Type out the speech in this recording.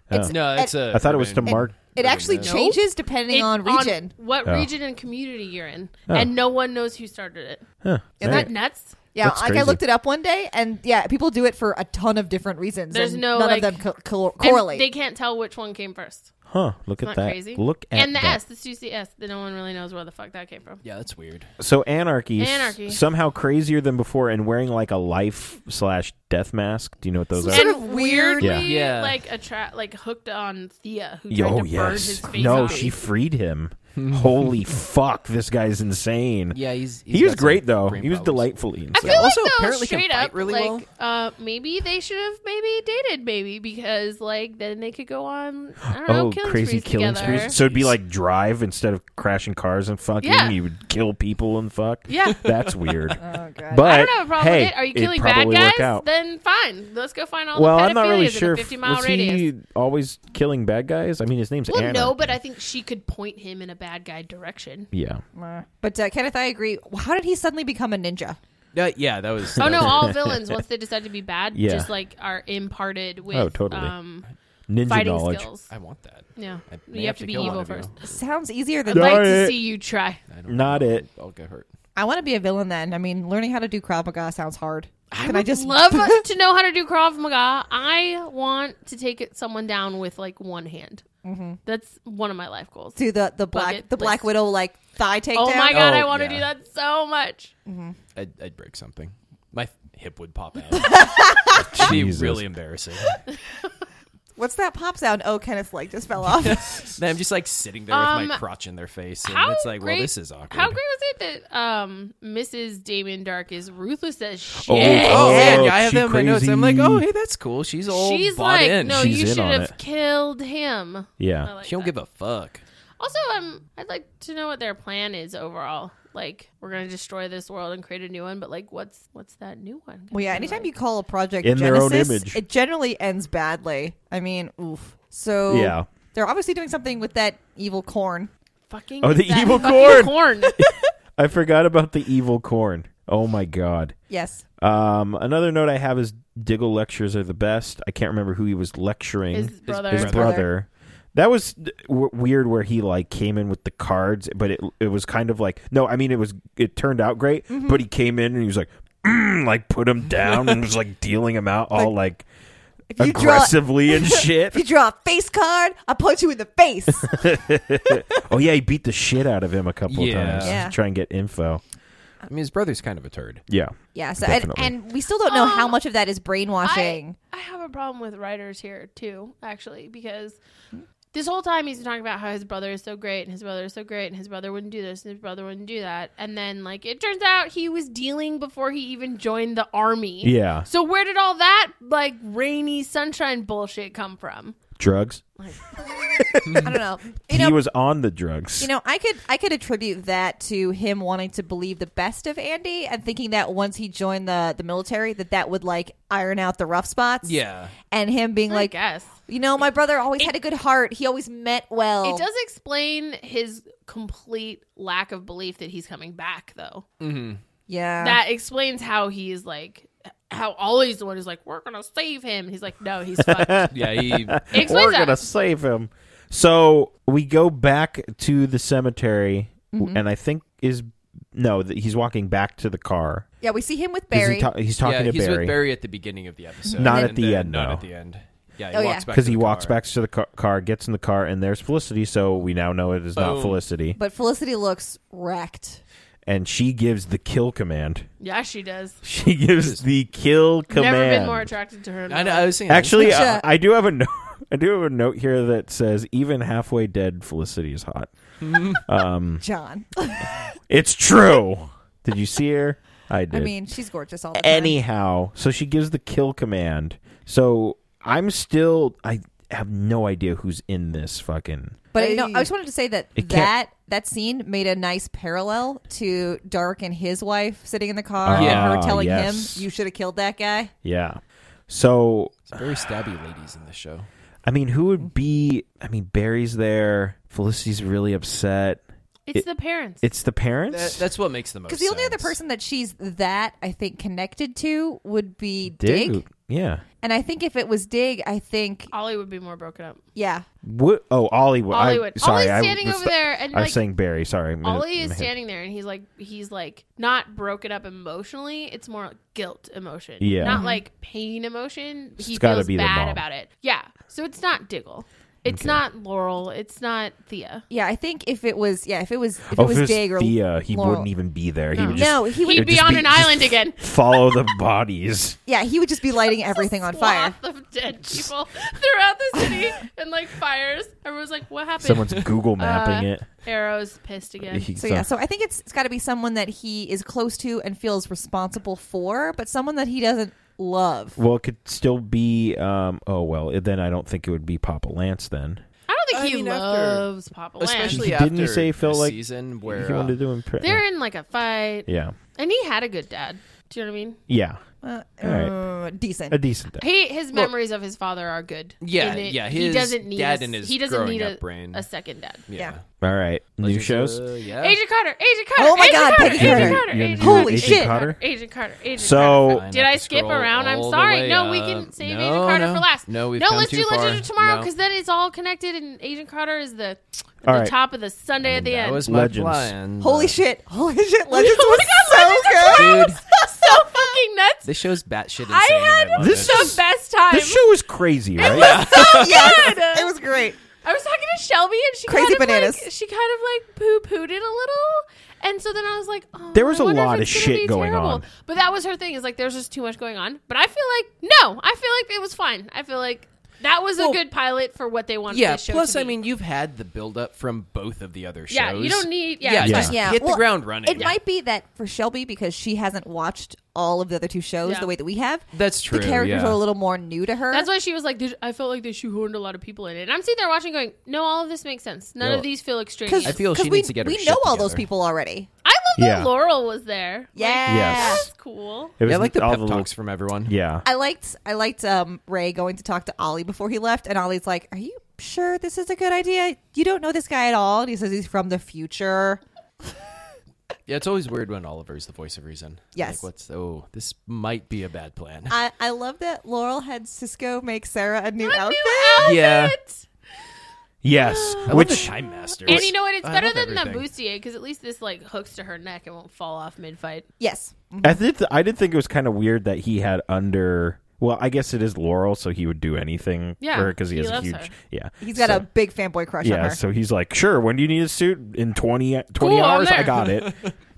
it's not. It's- No, it's a. I thought it was to urban- mark. It actually No. changes depending It- on region. what Oh. region and community you're in, Oh. and no one knows who started it. Huh, Isn't right. that nuts? yeah, That's like I crazy. looked it up one day, and yeah, people do it for a ton of different reasons. There's and no, none like- of them co- co- And correlate. they can't tell which one came first. Huh? Look at Isn't that that. crazy? Look at and the that. S, the Stussy S, that no one really knows where the fuck that came from. Yeah, that's weird. So anarchy, is Anarchy. somehow crazier than before, and wearing like a life slash death mask. Do you know what those Some are? sort and of weird- weirdly, Yeah. Yeah. like attract, like hooked on Thea, who Yo, tried to burn his face no, off. she freed him. Holy fuck, this guy's insane. Yeah, he's. he was great though. He was delightfully I insane. feel Also, like though, apparently can straight fight up, really like uh, maybe they should have maybe dated baby because like then they could go on I don't know Oh, killing crazy sprees killing together. sprees! So it'd be like drive instead of crashing cars and fucking. Yeah. You would kill people and fuck. Yeah. that's weird. oh, God. But I don't have a problem hey, with it. Are you it'd killing bad probably work guys? out. Then fine. Let's go find all well, the I'm not really pedophilias sure. in a if- 50 mile was radius. he always killing bad guys? I mean, his name's well, Anna. no, but I think she could point him in a bad guy direction. yeah, But uh, Kenneth, I agree. How did he suddenly become a ninja? Uh, yeah, that was. Oh that no! was- All villains once they decide to be bad, Yeah. just like are imparted with Oh, totally. um, ninja fighting knowledge. skills. I want that. Yeah, I may you have to be kill one evil of you. first. Sounds easier I'd than like Got to it. see you try. I don't Not know. it. I'll get hurt. I want to be a villain then. I mean, learning how to do Krav Maga sounds hard. I Can would I just love to know how to do Krav Maga. I want to take it- someone down with like one hand. That's one of my life goals. do the the black Bucket the Black list. Widow like thigh takedown? Oh my god, Oh, I want yeah. to do that so much. I'd, I'd break something. My f- hip would pop out. It'd be Jesus. really embarrassing. What's that pop sound? Oh, Kenneth's leg just fell off. Then I'm just like sitting there with my Um, crotch in their face, and How it's like, great- well, this is awkward. How great was it that um, Mrs. Damon Dark is ruthless as shit? Oh, Oh, Oh, man, I have she that in my notes. I'm like, crazy. oh, hey, that's cool. She's all She's bought like, in. no, she, She's you in should on have it." killed him. I Yeah, like she don't that. give a fuck. Also, um, I'd like to know what their plan is overall. Like, we're gonna destroy this world and create a new one, but like, what's what's that new one? well, yeah. Anytime you call a project In their own Genesis, image. it generally ends badly. I mean, oof. So Yeah. they're obviously doing something with that evil corn. fucking Oh, the that evil fucking corn. I forgot about the evil corn. Oh my god. Yes, Um, another note I have is Diggle lectures are the best. I can't remember who he was lecturing. His brother. His brother. That was w- weird where he like came in with the cards, but it it was kind of like no, I mean it was it turned out great, Mm-hmm. but he came in and he was like mm, like put him down and was like dealing him out all like if you draw aggressively and shit. if you draw a face card, I punch you in the face. oh yeah, he beat the shit out of him a couple Yeah. of times Yeah. to try and get info. I mean, his brother's kind of a turd. Yeah. yeah. So and, Definitely. and we still don't know how Um, much of that is brainwashing. I, I have a problem with writers here too, actually, because this whole time he's been talking about how his brother is so great and his brother is so great and his brother wouldn't do this and his brother wouldn't do that, and then like it turns out he was dealing before he even joined the army. Yeah. So where did all that like rainy sunshine bullshit come from? Drugs. I, don't know. You know, he was on the drugs. You know, I could I could attribute that to him wanting to believe the best of Andy and thinking that once he joined the the military that that would like iron out the rough spots. Yeah. And him being I like, guess you know, my brother always had a good heart. He always meant well. it does explain his complete lack of belief that he's coming back, though. Yeah. that explains how he's like how Ollie's the one who's like we're gonna save him he's like no he's fucked Yeah, he. It explains We're that. gonna save him. So we go back to the cemetery, Mm-hmm. and I think is no, th- he's walking back to the car. yeah, we see him with 'Cause Barry. He ta- he's talking yeah, to he's Barry with Barry at the beginning of the episode. Not and at the then- end, Not no. at the end. Yeah, he Oh, walks yeah. back because to he the walks car. back to the car, car, gets in the car, and there's Felicity. So we now know it is not Boom. Felicity, but Felicity looks wrecked. and she gives the kill command. yeah she does She gives the kill command. never been more attracted to her in my I know. life. I was thinking Actually, I, Gotcha. I do have a note. I do have a note here that says even halfway dead Felicity is hot. Hmm. John. It's true. Did you see her? I did. I mean, she's gorgeous all the time. Anyhow, so she gives the kill command. So I'm still I have no idea who's in this fucking But you know, I just wanted to say that It can't- that that scene made a nice parallel to Dark and his wife sitting in the car and Ah, her telling yes. him, "You should have killed that guy." Yeah. So It's very stabby ladies in this show. I mean, who would be? I mean, Barry's there. Felicity's really upset. It's It- the parents. It's the parents. That, that's what makes the most. Because the only other sense. person that she's that I think connected to would be Dig. Dig. Yeah. And I think if it was Dig, I think Ollie would be more broken up. yeah. What? Oh, Ollie. Well, I, Hollywood. sorry, Ollie's I standing was- over there and I was like saying Barry. Sorry. I'm- Ollie is I'm- standing there and he's like he's like not broken up emotionally. It's more like guilt emotion. Yeah. Not Mhm. like pain emotion. He gotta feels be the bad mom. about it. Yeah. So it's not Diggle. It's not Laurel. It's not Thea. Yeah, I think if it was yeah, if it was if Oh, it was if it Dig was or Thea, he Laurel- wouldn't even be there. He No. would just No, he would- it He'd be just on an just island again. Follow the bodies. Yeah, he would just be lighting everything on fire. Swath of dead people throughout the city and like fires. Everyone's like, what happened? Someone's Google mapping Uh, it. Arrow's pissed again. He- So yeah, so I think it's it's got to be someone that he is close to and feels responsible for, but someone that he doesn't love. Well, it could still be. Um, oh well, it- then I don't think it would be Papa Lance. Then I don't think I he mean, after- loves Papa Lance. especially Didn't after you say it felt the like season where he uh, wanted to impress. They're in like a fight. yeah, And he had a good dad. Do you know what I mean? yeah, Uh, All right. uh, decent. a decent. Day. He his memories of his father are good. Yeah, in it. yeah, he his doesn't need dad a, and his he doesn't growing need a, up brain. a second dad. yeah. All right, new Legends, shows. uh, yeah. Agent Carter, Agent Carter. Oh my Agent God, Carter, Peggy Agent Carter. Carter, You're Agent gonna Carter, do Agent Agent Carter? Carter, Agent Carter, Agent So- Carter. Fine, did have I to skip scroll around? I'm all the sorry. way No, we up. can save No, Agent Carter no. for last. No, we've no. come let's too do far. Legends tomorrow No. because then it's all connected, and Agent Carter is the All the right. top of the Sunday at the That end. was my Legends. plan. Holy uh, but shit! Holy shit! Legends Oh was my God, Legends so of good. Tomorrow Dude. was so, so fucking nuts. This show's batshit insane. I and had love This it. the is- best time. This show is crazy, right? yes, it was great. I was talking to Shelby and she Crazy kind of bananas. like she kind of like poo pooed it a little, and so then I was like, oh, There was a a lot of shit going on. But that was her thing is like there's just too much going on. But I feel like no, I feel like it was fine. I feel like that was Well, a good pilot for what they wanted. Yeah. this show Plus, to I be. mean, you've had the build up from both of the other shows. Yeah, you don't need- yeah, yeah, it's just fine. Yeah, hit well, the ground running. It might be that for Shelby because she hasn't watched all of the other two shows Yeah. the way that we have. That's true. the characters yeah. are a little more new to her. that's why she was like, "Did- I felt like they shoehorned a lot of people in it. And I'm sitting there watching, going, no, all of this makes sense. None Yeah. of these feel because extraneous. I feel she we, needs to get her we shit know all those together. people already. I love that Yeah. Laurel was there. Like, Yeah. Yes. that's cool. It was Yeah, I like the all pep little- talks from everyone. Yeah, I liked I liked um, Ray going to talk to Ollie before he left, and Ollie's like, "Are you sure this is a good idea? You don't know this guy at all." And he says he's from the future. Yeah, it's always weird when Oliver's the voice of reason. Yes. Like, what's oh, this might be a bad plan. I, I love that Laurel had Cisco make Sarah a new A new outfit. outfit. Yeah. yes. I love the Which Time Master. And you know what? It's I better love than everything. Nabusier because at least this like hooks to her neck and won't fall off mid fight. Yes, I did. I did think it was kind of weird that he had under. Well, I guess it is Laurel, so he would do anything Yeah, for her because he, he has a loves huge. her. Yeah, he's got so, a big fanboy crush on Yeah, her. so he's like, sure. When do you need a suit? In 20, 20 Cool, I'm hours, I there." got it.